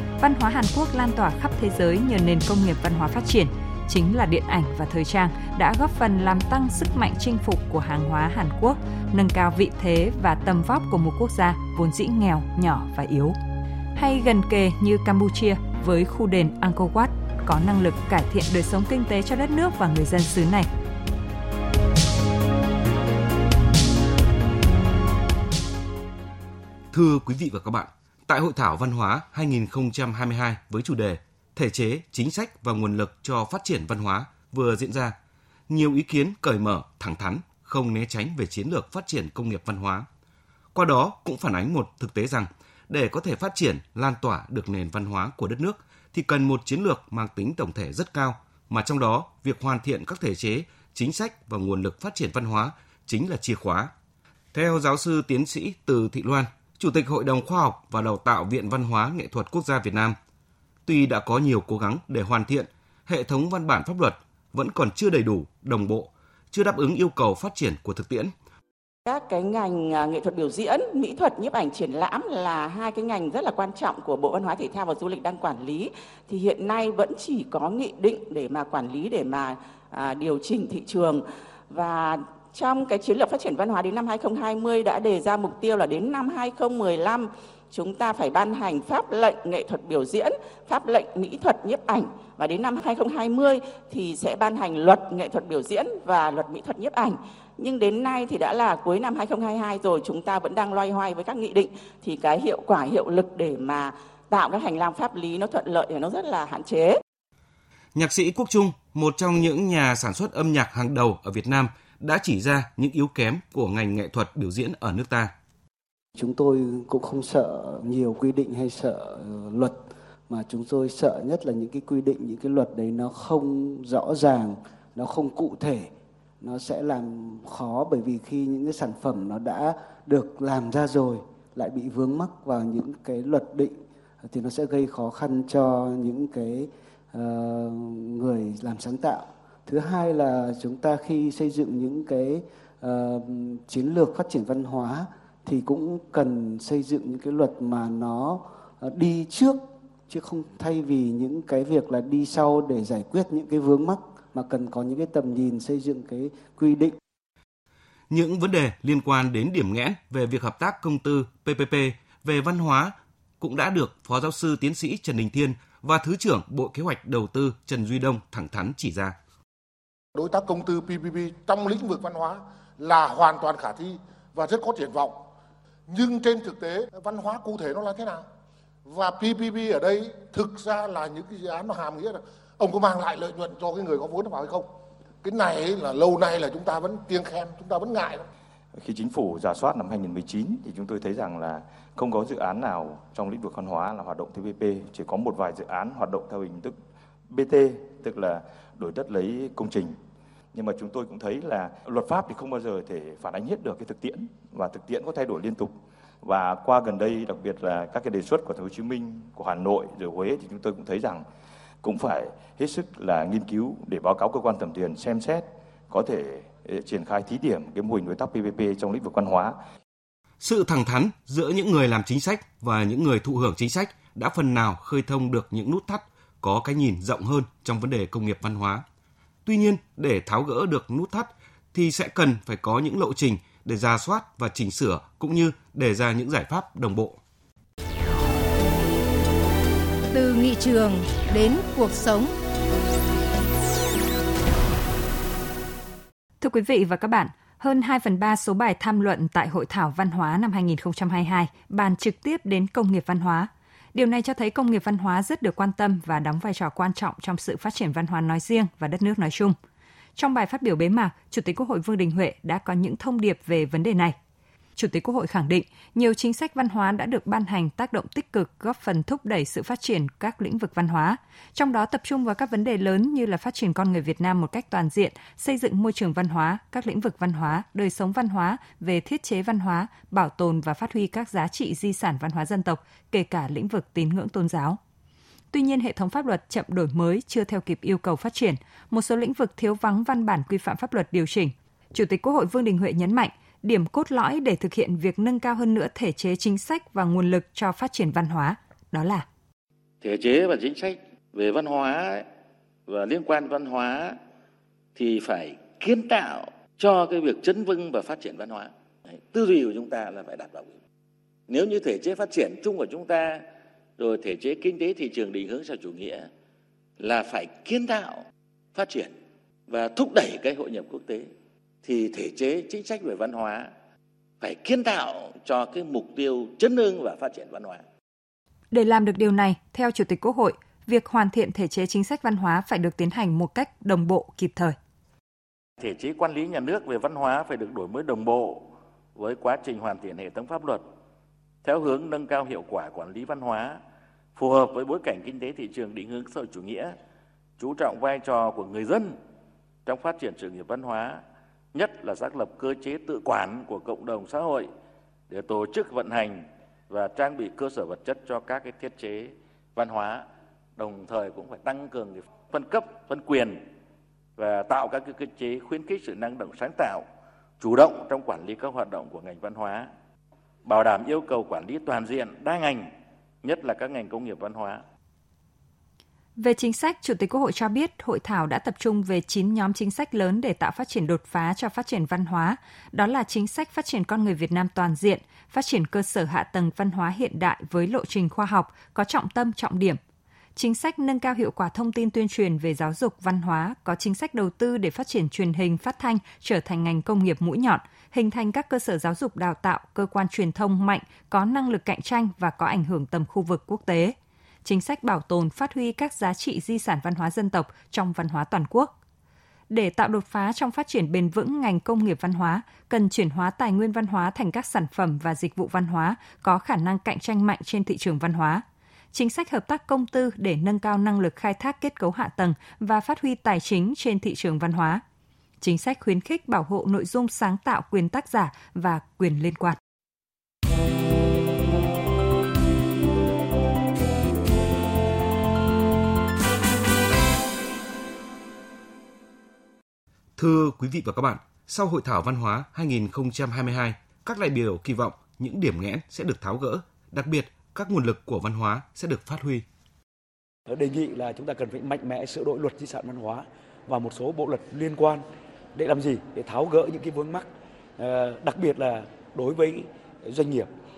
Văn hóa Hàn Quốc lan tỏa khắp thế giới nhờ nền công nghiệp văn hóa phát triển, chính là điện ảnh và thời trang đã góp phần làm tăng sức mạnh chinh phục của hàng hóa Hàn Quốc, nâng cao vị thế và tầm vóc của một quốc gia vốn dĩ nghèo, nhỏ và yếu hay gần kề như Campuchia với khu đền Angkor Wat có năng lực cải thiện đời sống kinh tế cho đất nước và người dân xứ này. Thưa quý vị và các bạn, tại Hội thảo Văn hóa 2022 với chủ đề Thể chế, chính sách và nguồn lực cho phát triển văn hóa vừa diễn ra, nhiều ý kiến cởi mở, thẳng thắn, không né tránh về chiến lược phát triển công nghiệp văn hóa. Qua đó cũng phản ánh một thực tế rằng để có thể phát triển, lan tỏa được nền văn hóa của đất nước thì cần một chiến lược mang tính tổng thể rất cao, mà trong đó việc hoàn thiện các thể chế, chính sách và nguồn lực phát triển văn hóa chính là chìa khóa. Theo giáo sư tiến sĩ Từ Thị Loan, Chủ tịch Hội đồng Khoa học và Đào tạo Viện Văn hóa Nghệ thuật Quốc gia Việt Nam, tuy đã có nhiều cố gắng để hoàn thiện, hệ thống văn bản pháp luật vẫn còn chưa đầy đủ, đồng bộ, chưa đáp ứng yêu cầu phát triển của thực tiễn – các cái ngành à, nghệ thuật biểu diễn, mỹ thuật, nhiếp ảnh, triển lãm là hai cái ngành rất là quan trọng của Bộ Văn hóa Thể thao và Du lịch đang quản lý. Thì hiện nay vẫn chỉ có nghị định để mà quản lý, để mà à, điều chỉnh thị trường. Và trong cái chiến lược phát triển văn hóa đến năm 2020 đã đề ra mục tiêu là đến năm 2015 chúng ta phải ban hành pháp lệnh nghệ thuật biểu diễn, pháp lệnh mỹ thuật nhiếp ảnh và đến năm 2020 thì sẽ ban hành luật nghệ thuật biểu diễn và luật mỹ thuật nhiếp ảnh. Nhưng đến nay thì đã là cuối năm 2022 rồi, chúng ta vẫn đang loay hoay với các nghị định thì cái hiệu quả hiệu lực để mà tạo các hành lang pháp lý nó thuận lợi thì nó rất là hạn chế. Nhạc sĩ Quốc Trung, một trong những nhà sản xuất âm nhạc hàng đầu ở Việt Nam, đã chỉ ra những yếu kém của ngành nghệ thuật biểu diễn ở nước ta. Chúng tôi cũng không sợ nhiều quy định hay sợ ờ, luật mà chúng tôi sợ nhất là những cái quy định những cái luật đấy nó không rõ ràng, nó không cụ thể, nó sẽ làm khó bởi vì khi những cái sản phẩm nó đã được làm ra rồi lại bị vướng mắc vào những cái luật định thì nó sẽ gây khó khăn cho những cái uh, người làm sáng tạo. Thứ hai là chúng ta khi xây dựng những cái uh, chiến lược phát triển văn hóa thì cũng cần xây dựng những cái luật mà nó uh, đi trước chứ không thay vì những cái việc là đi sau để giải quyết những cái vướng mắc mà cần có những cái tầm nhìn xây dựng cái quy định. Những vấn đề liên quan đến điểm nghẽn về việc hợp tác công tư PPP về văn hóa cũng đã được Phó Giáo sư Tiến sĩ Trần Đình Thiên và Thứ trưởng Bộ Kế hoạch Đầu tư Trần Duy Đông thẳng thắn chỉ ra. Đối tác công tư PPP trong lĩnh vực văn hóa là hoàn toàn khả thi và rất có triển vọng. Nhưng trên thực tế văn hóa cụ thể nó là thế nào? Và PPP ở đây thực ra là những cái dự án nó hàm nghĩa là ông có mang lại lợi nhuận cho cái người có vốn vào hay không? Cái này là lâu nay là chúng ta vẫn tiếng khen, chúng ta vẫn ngại. Khi chính phủ giả soát năm 2019 thì chúng tôi thấy rằng là không có dự án nào trong lĩnh vực văn hóa là hoạt động PPP, chỉ có một vài dự án hoạt động theo hình thức BT, tức là đổi đất lấy công trình. Nhưng mà chúng tôi cũng thấy là luật pháp thì không bao giờ thể phản ánh hết được cái thực tiễn và thực tiễn có thay đổi liên tục. Và qua gần đây đặc biệt là các cái đề xuất của Thành phố Hồ Chí Minh, của Hà Nội rồi Huế thì chúng tôi cũng thấy rằng cũng phải hết sức là nghiên cứu để báo cáo cơ quan thẩm quyền xem xét có thể ờ, triển khai thí điểm cái mô hình đối tác PPP trong lĩnh vực văn hóa sự thẳng thắn giữa những người làm chính sách và những người thụ hưởng chính sách đã phần nào khơi thông được những nút thắt có cái nhìn rộng hơn trong vấn đề công nghiệp văn hóa. Tuy nhiên, để tháo gỡ được nút thắt thì sẽ cần phải có những lộ trình để ra soát và chỉnh sửa cũng như đề ra những giải pháp đồng bộ. Từ nghị trường đến cuộc sống. Thưa quý vị và các bạn, hơn 2 phần 3 số bài tham luận tại Hội thảo Văn hóa năm 2022 bàn trực tiếp đến công nghiệp văn hóa. Điều này cho thấy công nghiệp văn hóa rất được quan tâm và đóng vai trò quan trọng trong sự phát triển văn hóa nói riêng và đất nước nói chung. Trong bài phát biểu bế mạc, Chủ tịch Quốc hội Vương Đình Huệ đã có những thông điệp về vấn đề này – Chủ tịch Quốc hội khẳng định nhiều chính sách văn hóa đã được ban hành tác động tích cực góp phần thúc đẩy sự phát triển các lĩnh vực văn hóa, trong đó tập trung vào các vấn đề lớn như là phát triển con người Việt Nam một cách toàn diện, xây dựng môi trường văn hóa, các lĩnh vực văn hóa, đời sống văn hóa, về thiết chế văn hóa, bảo tồn và phát huy các giá trị di sản văn hóa dân tộc, kể cả lĩnh vực tín ngưỡng tôn giáo. Tuy nhiên, hệ thống pháp luật chậm đổi mới chưa theo kịp yêu cầu phát triển, một số lĩnh vực thiếu vắng văn bản quy phạm pháp luật điều chỉnh. Chủ tịch Quốc hội Vương Đình Huệ nhấn mạnh, điểm cốt lõi để thực hiện việc nâng cao hơn nữa thể chế chính sách và nguồn lực cho phát triển văn hóa, đó là thể chế và chính sách về văn hóa và liên quan văn hóa thì phải kiến tạo cho cái việc chấn vững và phát triển văn hóa. Đấy, tư duy của chúng ta là phải đạt động. Nếu như thể chế phát triển chung của chúng ta rồi thể chế kinh tế thị trường định hướng xã chủ nghĩa là phải kiến tạo, phát triển và thúc đẩy cái hội nhập quốc tế thì thể chế chính sách về văn hóa phải kiến tạo cho cái mục tiêu chấn hưng và phát triển văn hóa. Để làm được điều này, theo Chủ tịch Quốc hội, việc hoàn thiện thể chế chính sách văn hóa phải được tiến hành một cách đồng bộ kịp thời. Thể chế quản lý nhà nước về văn hóa phải được đổi mới đồng bộ với quá trình hoàn thiện hệ thống pháp luật theo hướng nâng cao hiệu quả quản lý văn hóa, phù hợp với bối cảnh kinh tế thị trường định hướng xã hội chủ nghĩa, chú trọng vai trò của người dân trong phát triển sự nghiệp văn hóa, nhất là xác lập cơ chế tự quản của cộng đồng xã hội để tổ chức vận hành và trang bị cơ sở vật chất cho các cái thiết chế văn hóa, đồng thời cũng phải tăng cường cái phân cấp, phân quyền và tạo các cái cơ chế khuyến khích sự năng động sáng tạo, chủ động trong quản lý các hoạt động của ngành văn hóa, bảo đảm yêu cầu quản lý toàn diện đa ngành, nhất là các ngành công nghiệp văn hóa. Về chính sách, Chủ tịch Quốc hội cho biết hội thảo đã tập trung về 9 nhóm chính sách lớn để tạo phát triển đột phá cho phát triển văn hóa. Đó là chính sách phát triển con người Việt Nam toàn diện, phát triển cơ sở hạ tầng văn hóa hiện đại với lộ trình khoa học, có trọng tâm trọng điểm, chính sách nâng cao hiệu quả thông tin tuyên truyền về giáo dục văn hóa, có chính sách đầu tư để phát triển truyền hình phát thanh trở thành ngành công nghiệp mũi nhọn, hình thành các cơ sở giáo dục đào tạo, cơ quan truyền thông mạnh, có năng lực cạnh tranh và có ảnh hưởng tầm khu vực quốc tế. Chính sách bảo tồn, phát huy các giá trị di sản văn hóa dân tộc trong văn hóa toàn quốc. Để tạo đột phá trong phát triển bền vững ngành công nghiệp văn hóa, cần chuyển hóa tài nguyên văn hóa thành các sản phẩm và dịch vụ văn hóa có khả năng cạnh tranh mạnh trên thị trường văn hóa – chính sách hợp tác công tư để nâng cao năng lực khai thác kết cấu hạ tầng và phát huy tài chính trên thị trường văn hóa. Chính sách khuyến khích bảo hộ nội dung sáng tạo quyền tác giả và quyền liên quan. Thưa quý vị và các bạn, sau hội thảo văn hóa 2022, các đại biểu kỳ vọng những điểm nghẽn sẽ được tháo gỡ, đặc biệt các nguồn lực của văn hóa sẽ được phát huy. Đề nghị là chúng ta cần phải mạnh mẽ sửa đổi luật di sản văn hóa và một số bộ luật liên quan để làm gì? Để tháo gỡ những cái vướng mắc, ờ, đặc biệt là đối với doanh nghiệp.